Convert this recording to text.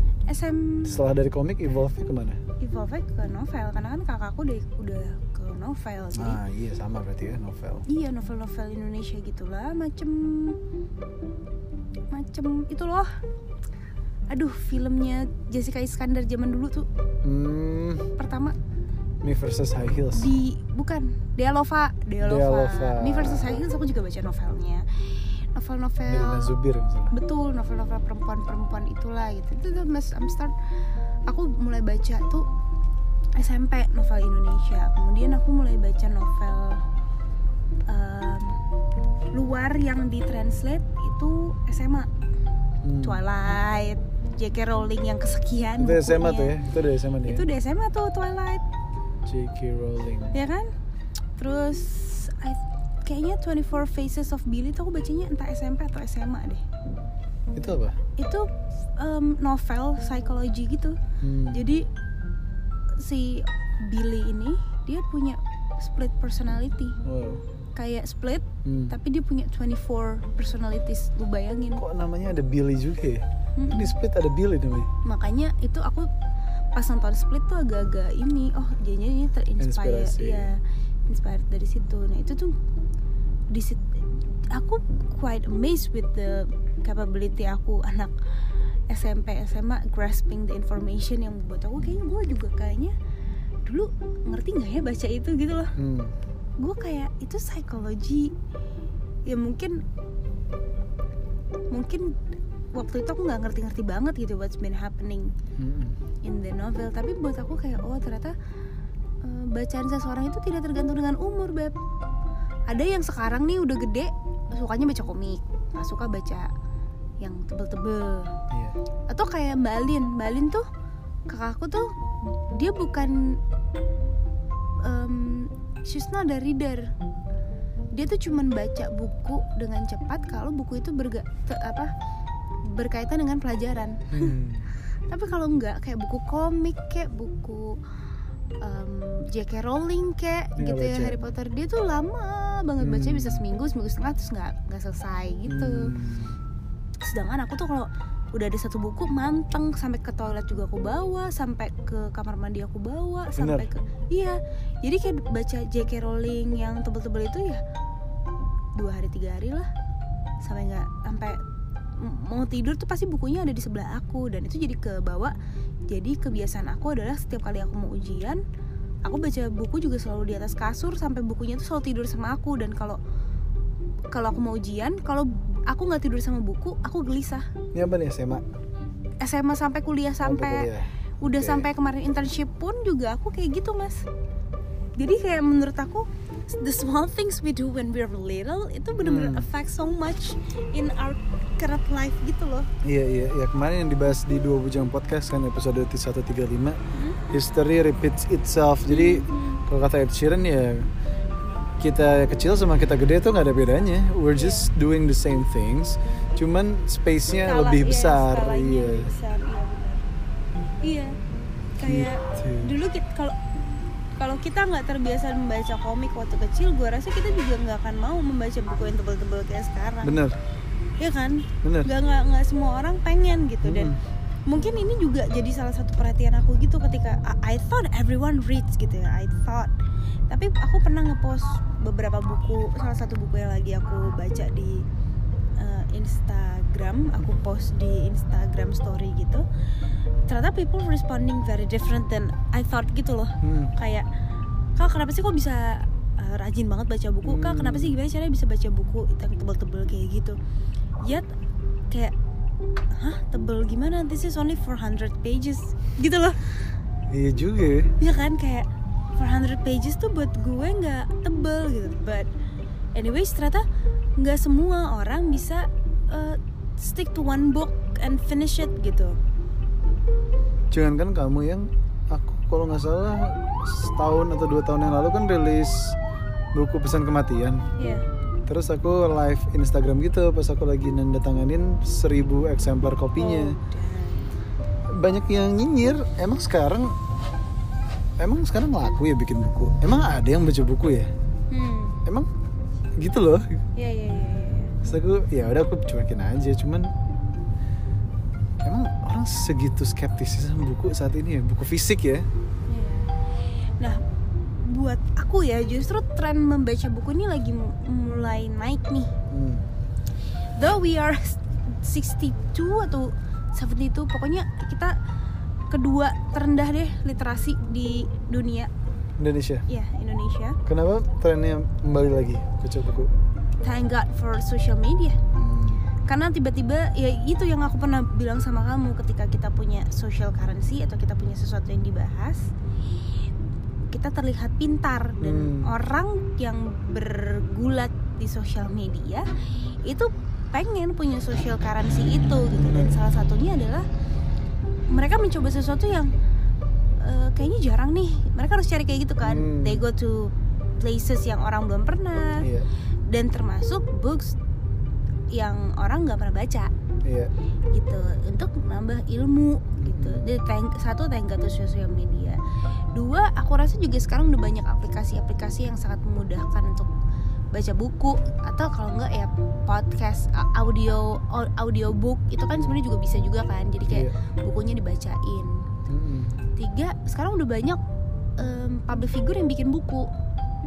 SM setelah dari komik evolve kemana evolve ke novel karena kan kakakku udah udah ke novel jadi ah iya sama berarti ya novel iya novel-novel Indonesia gitulah macem macem itu loh aduh filmnya Jessica Iskandar zaman dulu tuh hmm pertama me versus high heels di bukan Dealova Dealova, Dealova. Me versus High Heels aku juga baca novelnya Nirina novel-novel Zubir misalnya betul novel-novel perempuan-perempuan itulah gitu itu tuh Mas Amsterdam aku mulai baca tuh SMP novel Indonesia kemudian aku mulai baca novel em, luar yang ditranslate itu SMA Hmm. Twilight J.K. Rowling yang kesekian itu SMA tuh ya bukunya. itu dari SMA nih Kan itu ya? di SMA tuh Twilight J.K. Rowling ya kan terus I, kayaknya 24 Faces of Billy tuh aku bacanya entah SMP atau SMA deh itu apa itu em, novel psikologi gitu Hmm. jadi si Billy ini dia punya split personality wow kayak split Hmm. tapi dia punya 24 personalities lu bayangin kok namanya ada Billy juga ya Mm-mm. di split ada Billy namanya makanya itu aku pas nonton split tuh agak-agak ini oh jadinya ini terinspire Inspirasi. ya inspired dari situ nah itu tuh di sit- aku quite amazed with the capability aku anak SMP SMA grasping the information yang buat aku kayaknya gue juga kayaknya dulu ngerti nggak ya baca itu gitu loh hmm. gue kayak itu psikologi ya mungkin mungkin waktu itu aku nggak ngerti-ngerti banget gitu what's been happening Mm-mm. in the novel tapi buat aku kayak oh ternyata eh, bacaan seseorang itu tidak tergantung dengan umur beb ada yang sekarang nih udah gede sukanya baca komik nggak suka baca yang tebel-tebel Iya. atau kayak Balin Balin tuh kakakku tuh dia bukan em, she's not a reader dia tuh cuman baca buku dengan cepat kalau buku itu berga, te- apa berkaitan dengan pelajaran Hmm. tapi kalau enggak kayak buku komik kayak buku em, J.K. Rowling kayak Dia gitu ya Iya, baca. Harry Potter dia tuh lama banget Hmm. bacanya bisa seminggu seminggu setengah terus nggak nggak selesai gitu Hmm. sedangkan aku tuh kalau udah ada satu buku manteng sampai ke toilet juga aku bawa sampai ke kamar mandi aku bawa sampai ke iya jadi kayak baca J.K. Rowling yang tebel-tebel itu ya dua hari tiga hari lah sampai nggak sampai m- mau tidur tuh pasti bukunya ada di sebelah aku dan itu jadi kebawa jadi kebiasaan aku adalah setiap kali aku mau ujian aku baca buku juga selalu di atas kasur sampai bukunya tuh selalu tidur sama aku dan kalau kalau aku mau ujian kalau aku nggak tidur sama buku aku gelisah Ini apa nih SMA? SMA sampai kuliah sampai kuliah. udah Oke. sampai kemarin internship pun juga aku kayak gitu mas jadi kayak menurut aku the small things we do when we're little itu benar-benar Hmm. affect so much in our current life gitu loh Iya iya iya kemarin yang dibahas di dua bujang podcast kan episode 135 Mm-hmm. history repeats itself jadi kalau kata Ed Sheeran ya kita kecil sama kita gede tuh nggak ada bedanya we're Iya. just doing the same things cuman space-nya Skala- lebih iya, besar skalanya iya lebih besar, iya benar. iya kayak Gitu. dulu kita kalau kalau kita nggak terbiasa membaca komik waktu kecil gue rasa kita juga nggak akan mau membaca buku yang tebel-tebel kayak sekarang bener Iya kan bener nggak nggak nggak semua orang pengen gitu dan Mm. mungkin ini juga jadi salah satu perhatian aku gitu ketika I, I thought everyone reads gitu ya I thought tapi aku pernah ngepost beberapa buku salah satu buku yang lagi aku baca di eh, Instagram aku post di Instagram Story gitu ternyata people responding very different than I thought gitu loh Hmm. kayak kak kenapa sih kok bisa uh, rajin banget baca buku kak Hmm. kenapa sih gimana caranya bisa baca buku yang tebel-tebel kayak gitu yet kayak hah tebel gimana this is only 400 pages gitu loh iya juga ya. ya kan kayak 400 pages tuh buat gue nggak tebel gitu but anyways ternyata nggak semua orang bisa uh, stick to one book and finish it gitu jangan kan kamu yang aku kalau nggak salah setahun atau dua tahun yang lalu kan rilis buku pesan kematian ya Terus aku live Instagram gitu pas aku lagi nandatanganin 1000 eksemplar kopinya. Banyak yang nyinyir, emang sekarang emang sekarang laku ya bikin buku. Emang ada yang baca buku ya? hmm Emang gitu loh. ya ya ya, ya, ya. Terus aku ya udah aku cuekin aja cuman emang orang segitu skeptis sih sama buku saat ini ya, buku fisik ya. Iya. Nah, buat aku ya justru tren membaca buku ini lagi mu- mulai naik nih. Hmm. Though we are 62 atau 72, pokoknya kita kedua terendah deh literasi di dunia, Indonesia. ya Indonesia. Kenapa trennya kembali lagi baca buku? Thank God for social media. Hmm. Karena tiba-tiba ya itu yang aku pernah bilang sama kamu ketika kita punya social currency atau kita punya sesuatu yang dibahas kita terlihat pintar dan Hmm. orang yang bergulat di sosial media itu pengen punya social currency itu gitu dan Hmm. salah satunya adalah mereka mencoba sesuatu yang eh, kayaknya jarang nih mereka harus cari kayak gitu kan Hmm. they go to places yang orang belum pernah Iya, dan termasuk books yang orang nggak pernah baca iya. gitu untuk nambah ilmu gitu jadi thank- satu thank God to sosial media dua aku rasa juga sekarang udah banyak aplikasi-aplikasi yang sangat memudahkan untuk baca buku atau kalau enggak ya podcast a- audio au- audiobook itu kan sebenarnya juga bisa juga kan jadi kayak Iya. Hmm, bukunya dibacain Mm-mm. tiga sekarang udah banyak em, public figure yang bikin buku